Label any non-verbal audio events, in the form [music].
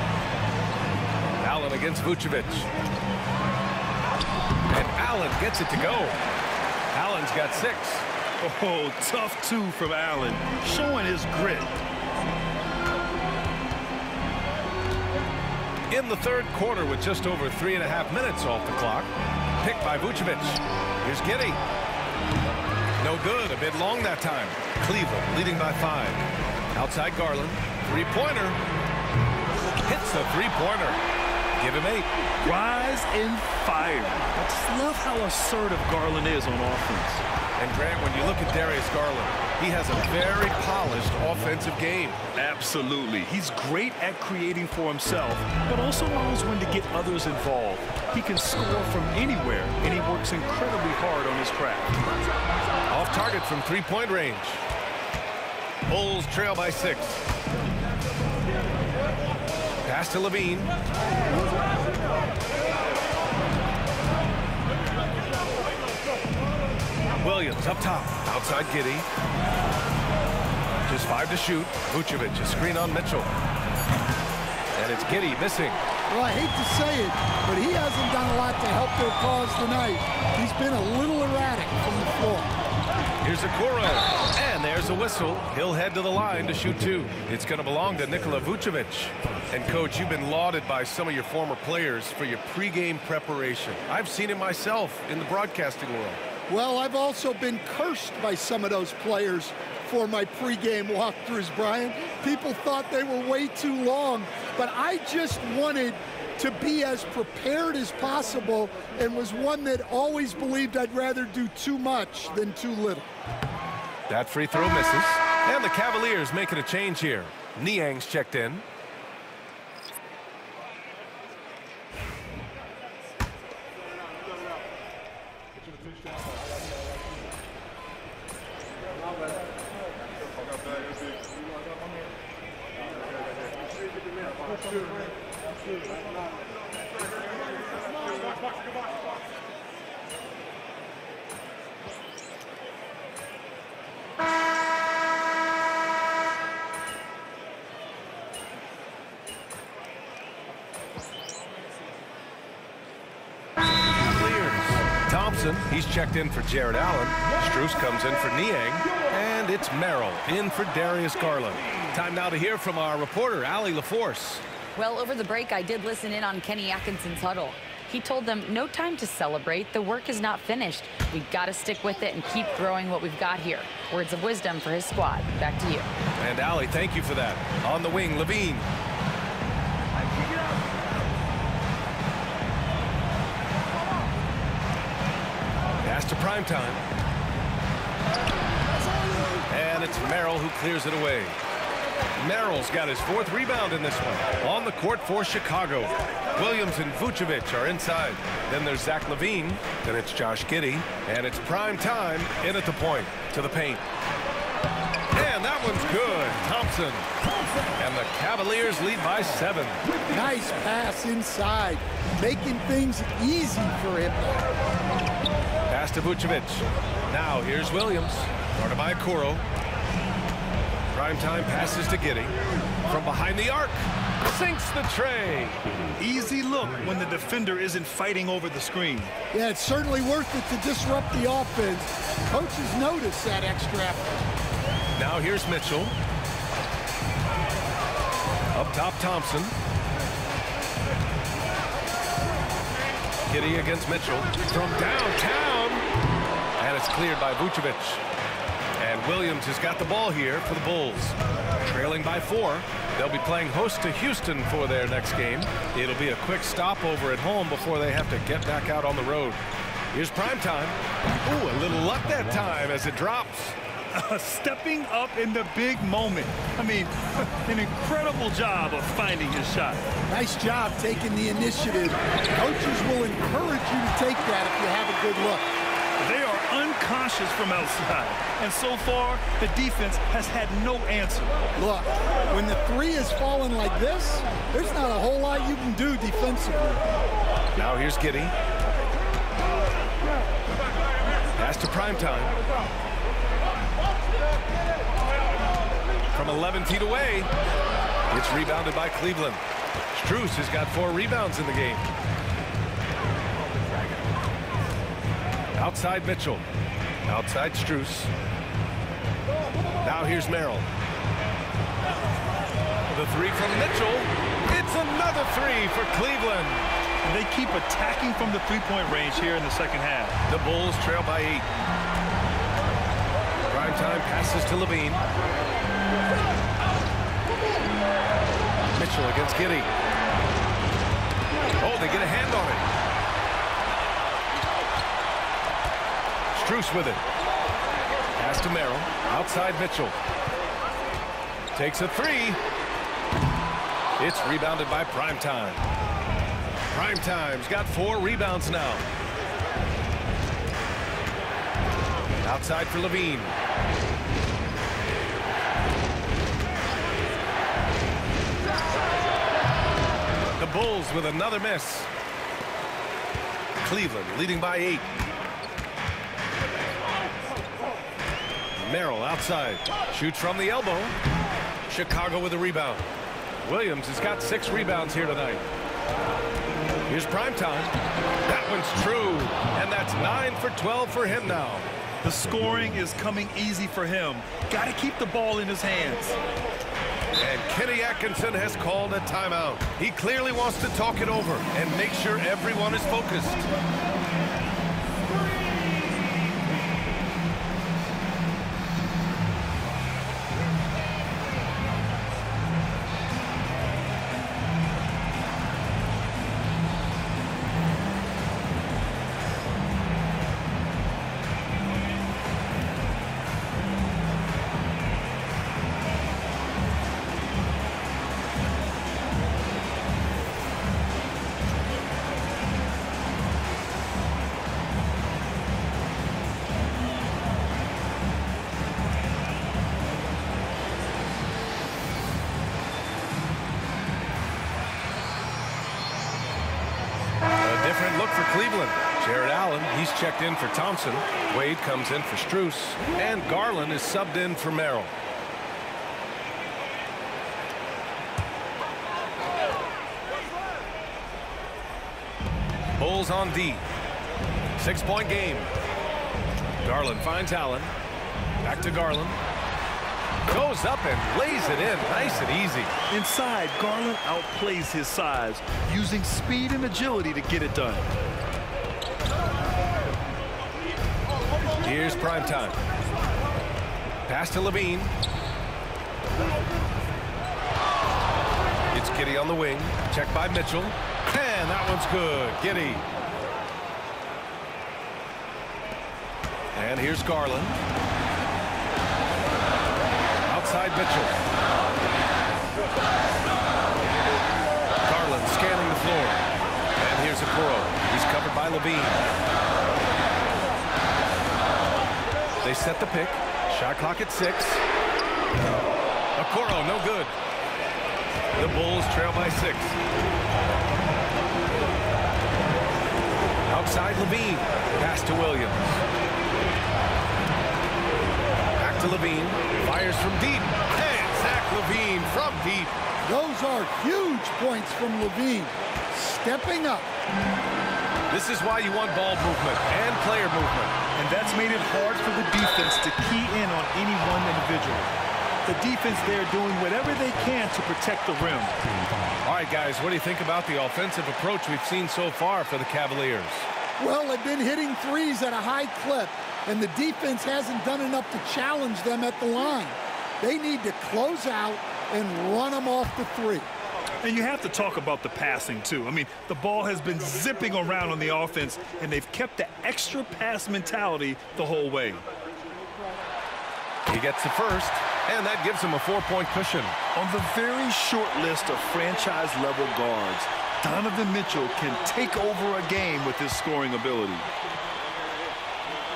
Allen against Vucevic. And Allen gets it to go. Allen's got six. Oh, tough two from Allen, showing his grit. In the third quarter with just over three and a half minutes off the clock. Picked by Vucevic. Here's Giddey. No good. A bit long that time. Cleveland leading by five. Outside Garland. Three-pointer. Hits the three-pointer. Give him eight. Rise and fire. I just love how assertive Garland is on offense. And Grant, when you look at Darius Garland, he has a very polished offensive game. Absolutely. He's great at creating for himself, but also knows when to get others involved. He can score from anywhere, and he works incredibly hard on his craft. Off target from three-point range. Bulls trail by six. Pass to LaVine. Williams up top. Outside Giddey. Just five to shoot. Vucevic, a screen on Mitchell. And it's Giddey missing. Well, I hate to say it, but he hasn't done a lot to help their cause tonight. He's been a little erratic from the floor. Here's Okoro. And there's a whistle. He'll head to the line to shoot two. It's going to belong to Nikola Vucevic. And, Coach, you've been lauded by some of your former players for your pregame preparation. I've seen it myself in the broadcasting world. Well, I've also been cursed by some of those players for my pregame walkthroughs, Brian. People thought they were way too long, but I just wanted to be as prepared as possible and was one that always believed I'd rather do too much than too little. That free throw misses. And the Cavaliers making a change here. Niang's checked in. Checked in for Jarrett Allen. Strus comes in for Niang. And it's Merrill in for Darius Garland. Time now to hear from our reporter, Allie LaForce. Well, over the break, I did listen in on Kenny Atkinson's huddle. He told them, no time to celebrate. The work is not finished. We've got to stick with it and keep growing what we've got here. Words of wisdom for his squad. Back to you. And Allie, thank you for that. On the wing, LaVine. Prime time. And it's Merrill who clears it away. Merrill's got his fourth rebound in this one. On the court for Chicago. Williams and Vucevic are inside. Then there's Zach LaVine. Then it's Josh Giddey. And it's prime time in at the point to the paint. And that one's good. Thompson. And the Cavaliers lead by seven. Nice pass inside, making things easy for him. Pass to Vucevic. Now here's Williams. Guarded by Kuro. Primetime passes to Giddey. From behind the arc. Sinks the tray. Easy look when the defender isn't fighting over the screen. Yeah, it's certainly worth it to disrupt the offense. Coaches notice that extra effort. Now here's Mitchell. Up top, Thompson. Giddey against Mitchell. From downtown. And it's cleared by Vucevic. And Williams has got the ball here for the Bulls. Trailing by four. They'll be playing host to Houston for their next game. It'll be a quick stopover at home before they have to get back out on the road. Here's prime time. Ooh, a little luck that time as it drops. [laughs] Stepping up in the big moment. I mean, [laughs] an incredible job of finding his shot. Nice job taking the initiative. Coaches will encourage you to take that if you have a good look. They are unconscious from outside. And so far, the defense has had no answer. Look, when the three is falling like this, there's not a whole lot you can do defensively. Now here's Giddey. Pass to prime time. From 11 feet away, it's rebounded by Cleveland. Strus has got four rebounds in the game. Outside Mitchell. Outside Strus. Now here's Merrill. The three from Mitchell. It's another three for Cleveland. And they keep attacking from the three-point range here in the second half. The Bulls trail by eight. Prime time passes to LaVine. Mitchell against Giddey. Oh, they get a hand on it. Strus with it. Pass to Merrill. Outside Mitchell. Takes a three. It's rebounded by Primetime. Primetime's got four rebounds now. Outside for LaVine. The Bulls with another miss. Cleveland leading by eight. Merrill outside. Shoots from the elbow. Chicago with a rebound. Williams has got six rebounds here tonight. Here's prime time. That one's true. And that's 9 for 12 for him now. The scoring is coming easy for him. Got to keep the ball in his hands. Kenny Atkinson has called a timeout. He clearly wants to talk it over and make sure everyone is focused. Checked in for Thompson. Wade comes in for Strus. And Garland is subbed in for Merrill. Bulls on D. Six-point game. Garland finds Allen. Back to Garland. Goes up and lays it in nice and easy. Inside, Garland outplays his size, using speed and agility to get it done. Here's prime time. Pass to LaVine. It's Giddey on the wing. Check by Mitchell. And that one's good. Giddey. And here's Garland. Outside Mitchell. Garland scanning the floor. And here's Okoro. He's covered by LaVine. They set the pick. Shot clock at six. Okoro, no good. The Bulls trail by six. Outside LaVine. Pass to Williams. Back to LaVine. Fires from deep. And Zach LaVine from deep. Those are huge points from LaVine. Stepping up. This is why you want ball movement and player movement. And that's made it hard for the defense to key in on any one individual. The defense there doing whatever they can to protect the rim. All right, guys, what do you think about the offensive approach we've seen so far for the Cavaliers? Well, they've been hitting threes at a high clip, and the defense hasn't done enough to challenge them at the line. They need to close out and run them off the three. And you have to talk about the passing, too. I mean, the ball has been zipping around on the offense, and they've kept the extra pass mentality the whole way. He gets the first, and that gives him a four-point cushion. On the very short list of franchise-level guards, Donovan Mitchell can take over a game with his scoring ability.